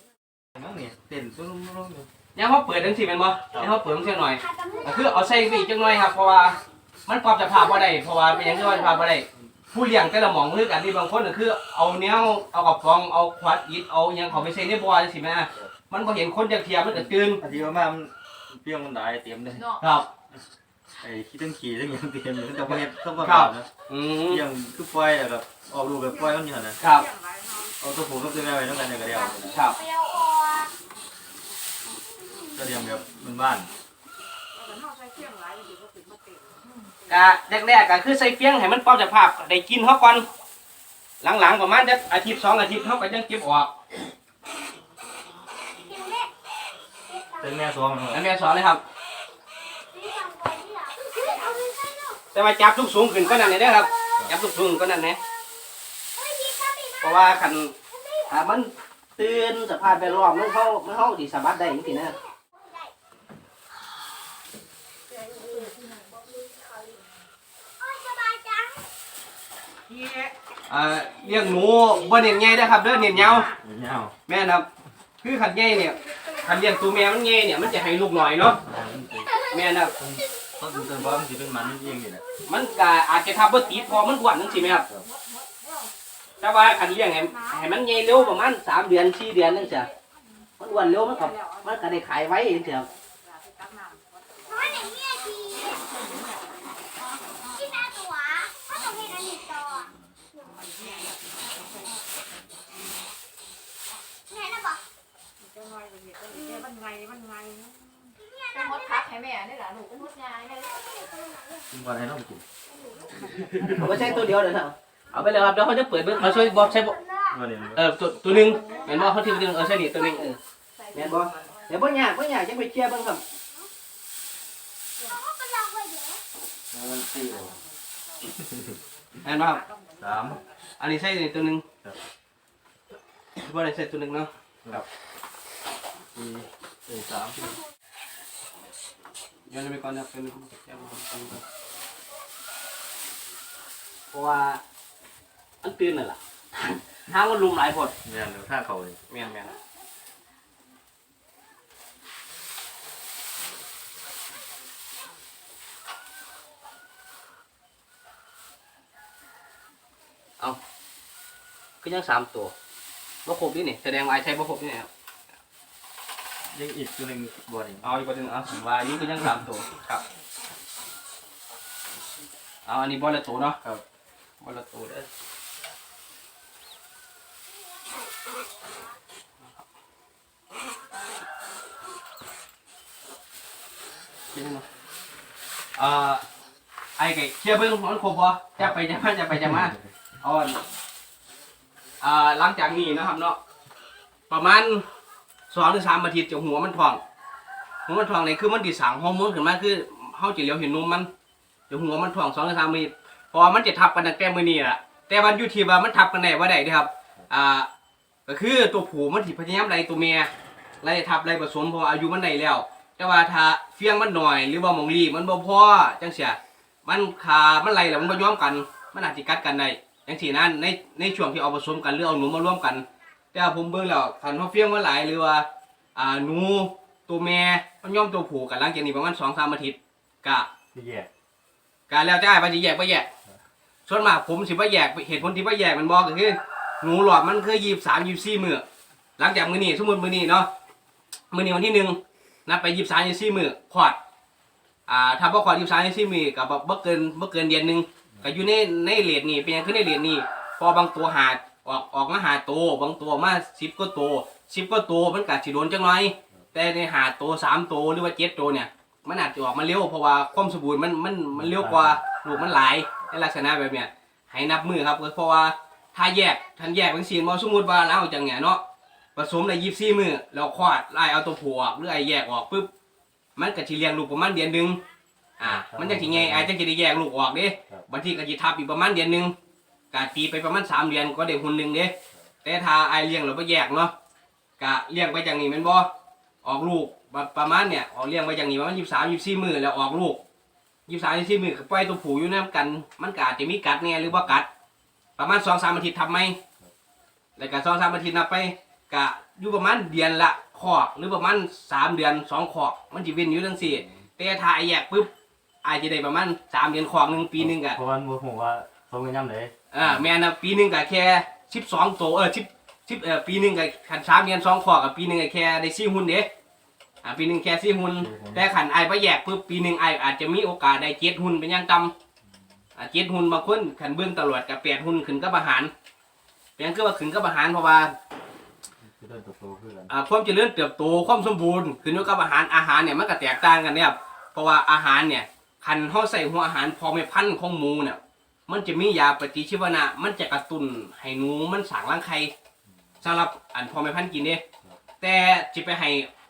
น้องนี่ยเต้นซุ้มๆอยู่ เนี่ยเขาเปิดจังซี่แม่นบ่เนี่ยเขาเปิดจังซี่หน่อยใครจะไม่ก็คือเอาใส่ไปอีกจังหน่อยครับ เพราะว่ามันปรับสภาพบ่ได้เพราะว่าเป็นหยังที่ว่าสภาพบ่ได้ผู้เลี้ยงแต่ละหม่องคือกันที่บางคนก็คือ เอาแนวเอากับฟองเอาขวดอิฐเอาหยังเขาไปใส่ในบ่อจังซี่แม่มันบ่เห็นคนจักเทียมันก็ตื่นอาทิตย์ว่ามามันเปรี้ยวมันได้เตรียมเลยเนาะครับ ไอ้ขี้ตั้งขี่ตั้งอย่างเตรียมเลยแต่บ่เฮ็ดต้องบ่ครับนะอืมเลี้ยงคือปล่อยแล้วก็ออกลูกแบบปล่อยมันอยู่หั่นนะครับเอาตัวผูกับตัวแม่ไว้นำกันเนี่ยก็เดียวครับ เปรี้ยวออ กก็เลี้ยงแบบบ้านก็แรกๆก็คือใส่เฟียงให้มันปรับสภาพได้กินเฮาก่อนหลังๆประมาณจักอาทิตย์สองอาทิตย์เฮาก็จังเก็บออกกินเล็กๆเป็นแม่ซ้อมมันแล้วแม่สอนเลยครับนี่ทำไว้ที่หลังเอาไปใส่เนาะแต่ว่าจับทุกสูงขึ้นก็นั่นนี่เด้อครับ จับทุกสูงก็นั่นแหละเฮ้ยพี่ราะว่าคันถ้ามันตื่นสภาพแวดล้อมมันเข้ามันเข้าสิสามารถได้จริงๆนะ โอ้ยสบายจัง เอ่อเลี้ยงหนูบ่เน้นใหญ่เด้อครับ เด้อเน้นยาวเงาแม่นครับ คือขันใหญ่เนี่ยขันเลี้ยงตัวแม่มันใหญ่เนี่ยมันจะให้ลูกน้อยเนาะแม่นครับเขาตื่นเต้นเพราะมันสิเป็นมันจริงนี่แหละมันก็อาจจะทับบ่ติดพอมันอ้วนจังซี่แม่ครับ แต่ว่าขันเลี้ยงให้ให้มันใหญ่เร็วประมาณ3เดือน4เดือนจังซี่มันอ้วนเร็วมันก็มันก็ได้ขายไว้จังซี่ครับ เพราะว่าเด็กเนี่ยทีที่แม่ตัวถ้าต้องเห็นอันนี้ต่อแม่น่ะบอก เป็นมดพักให้แม่นี่แหละหนูเป็นมดยายเลยกินก่อนให้น้องกินเอาไปใช้ตัวเดียวเด้อครับเอาไปเลยครับเดี๋ยวเขาจะเปิดเบิ่งเอาช่วยบอกใช้บ่วันนี้เออตัวตัวหนึงแม่นบ่เขาที่ตัวหนึงเออใช่นี่ตัวหนึงเออแม่นบ่เดี๋ยวบ่ยากบ่ยากจังไปเชียร์เบิ่งครับเขาก็ไปลองไว้เดี๋ยวมันสี่แม่นบ่ครับสามอันนี้ใช่นี่ตัวหนึงครับบ่ได้ใส่ตัวหนึงเนาะสี่ สี่สามย้อนไปก่อนนะเป็นเพราะว่ามันตื่นน่ะล่ะทางมันลุมหลายพดเนี่ยเดี๋ยวถ้าเขาเลยแม่นแม่นเอาคือยังสามตัวบ่ครบนี่นี่แสดงว่าไอ้ใช้บ่ครบนี่ครับ ยังอีกตัวหนึ่งบ่อนี่เอาอีกประเด็นเอาผมว่าอันนี้คือยังสามตัวครับเอาอันนี้บอลละตัวเนาะครับบอลละตัวเด้อกินเนาะเอ่อไอ้ไก่เชียร์เบิ้งมันครบบ่จะไปจะมาจะไปจะมาเอาอันอ่าหลังจากนี้นะครับเนาะประมาณ สองถึงสามอาทิตย์จะหัวมันทองหัวมันทองนี่คือมันติสั่งฮอร์โมนขึ้นมาคือเฮาจะเลียวเห็นนมมันเดี๋ยวหัวมันทองสองถึงสามอเพราะว่ามันจะทับกันตั้งแต่มื้อนี้ล่ะแต่วันอยู่ที่ว่ามันทับกันได้บ่ได้เด้ครับอ่าก็คือตัวผู้มันสิพยายามไล่ตัวเมียไล่ทับไล่ผสมพราะว่าอายุมันได้แล้ว แต่ว่าถ้าเฟียงมันหน่อย หรือว่ามองรีมันบ่พอจังเสียมันขามันไล่แล้วมันบ่ยอมกัน มันอาจสิกัดกันได้จังซี่นั้นในในช่วงที่เอาผสมกันหรือเอาหนูมาร่วมกัน แต่ว่าผมเบิ่งแล้วคันว่าเฟียงมันหลายหรือว่าอ่าหนูตัวแม่มันย่อมตัวผู้กันหลังจากนี้ประมาณสองสามอาทิตย์กะที่แยกกะแล้วจะไปจะแยกไปแยก ส่วนมากผมสิว่าแยกเหตุผลที่ว่าแยกมันบอกก็คือหนูหลอดมันคือยี่สามยี่สี่มือหลังจากมื้อนี้สมมติมื้อนี้เนาะมื้อนี้วันที่หนึ่งนับไปยี่สามยี่สี่มือคลอดอ่าถ้าบ่คลอดยี่สามยี่สี่มือกับบ่เกินบ่เกินเดือนหนึงก็อยู่ในในเลทนี้เป็นหยังคือในเลทนี้พอบางตัวหา ออกออกมาหาโตวบางตัวมาสิบก็โตสิบก็โตวมันก็สิโดนจังหน่อย แต่ในหาตัวสามตัวหรือว่าเจ็ดตัวเนี่ย มันอาจจะออกมาเร็วเพราะว่าความสมบูรณ์มันมันมันเร็วกว่าลูกมันหลายในลักษณะแบบเนี้ยให้นับมือครับเพราะว่าถ้าแยกทันแยกเป็นสีมอสมมติว่าเราจังเนี้ยเนาะผสมในยี่สี่มือแล้วควาดไล่เอาตัวผัวออกหรือไอ้แยกออกปุ๊บมันก็จะเลี้ยงลูกประมาณเดือนหนึงอ่ามันจะทีไงไอ้จังจะได้แยกลูกออกเด้บางทีก็จะทับอีกประมาณเดือนหนึง กะตีไปประมาณสามเดือนก็ได้หุ่นหนึ่งเด้แต่ถ้าไอ้เลี้ยงเราไปแยกเนาะกะเลี้ยงไปจังนี้แมันบ่ออกลูกประประมาณเนี่ยออกเลี้ยงไว้อย่างนี้ประมาณยี่สามยี่สี่มือแล้วออกลูกยี่สามยี่สี่มือก็ปล่อยตัวผูอยู่น้ำกัน มันก็อาจจะมีกัดแน่หรือว่ากัด ประมาณสองสามอาทิตย์ทำไหมแล้วก็สองสามอาทิตย์นับไปกะอยู่ประมาณเดือนละขอกหรือประมาณสามเดือนสองขอกมันจะเว้นอยู่ทั้งสี่แต่ถ้าไอ้แยกปุ๊บอาจจะได้ประมาณสามเดือนขอกหนึ่งปีหนึ่งกะ เพราะว่าบัวผมว่าเขาเป็นย่ำเลย อ่าแม่นะปีหนึ่งก็แค่สิบสองตัวเออสิบสิบเออปีหนึ่งก็ขันสามเดือนสองขอกับปีหนึ่งก็แค่ได้สี่หุ่นเด้อ่าปีหนึ่งแค่สี่หุ่นแต่ขันไอไปแยกปุ๊บปีหนึ่งไออาจจะมีโอกาสได้เจ็ดหุ่นเป็นอยังต่ำอ่าเจ็ดหุ่นบางคนขันเบื้องตลอดกับแปดหุ่นขึ้นกับอาหารเป็นหยังคือว่าขึ้นกับอาหารเพราะว่า คือเดินโตๆขึ้นกันอ่าความเจริญเติบโตความสมบูรณ์ขึ้นอยู่กับอาหารอาหารเนี่ยมันก็แตกต่างกันเนี่ยครับเพราะว่าอาหารเนี่ยคันเฮาใส่หัวอาหารพอไม่พันธุ์ของหมูเนี่ย มันจะมียาปฏิชีวนะ มันจะกระตุ้นให้หนูมันสร้างรังไข่สำหรับอันพอไม่พันกินเด้แต่จะไปให้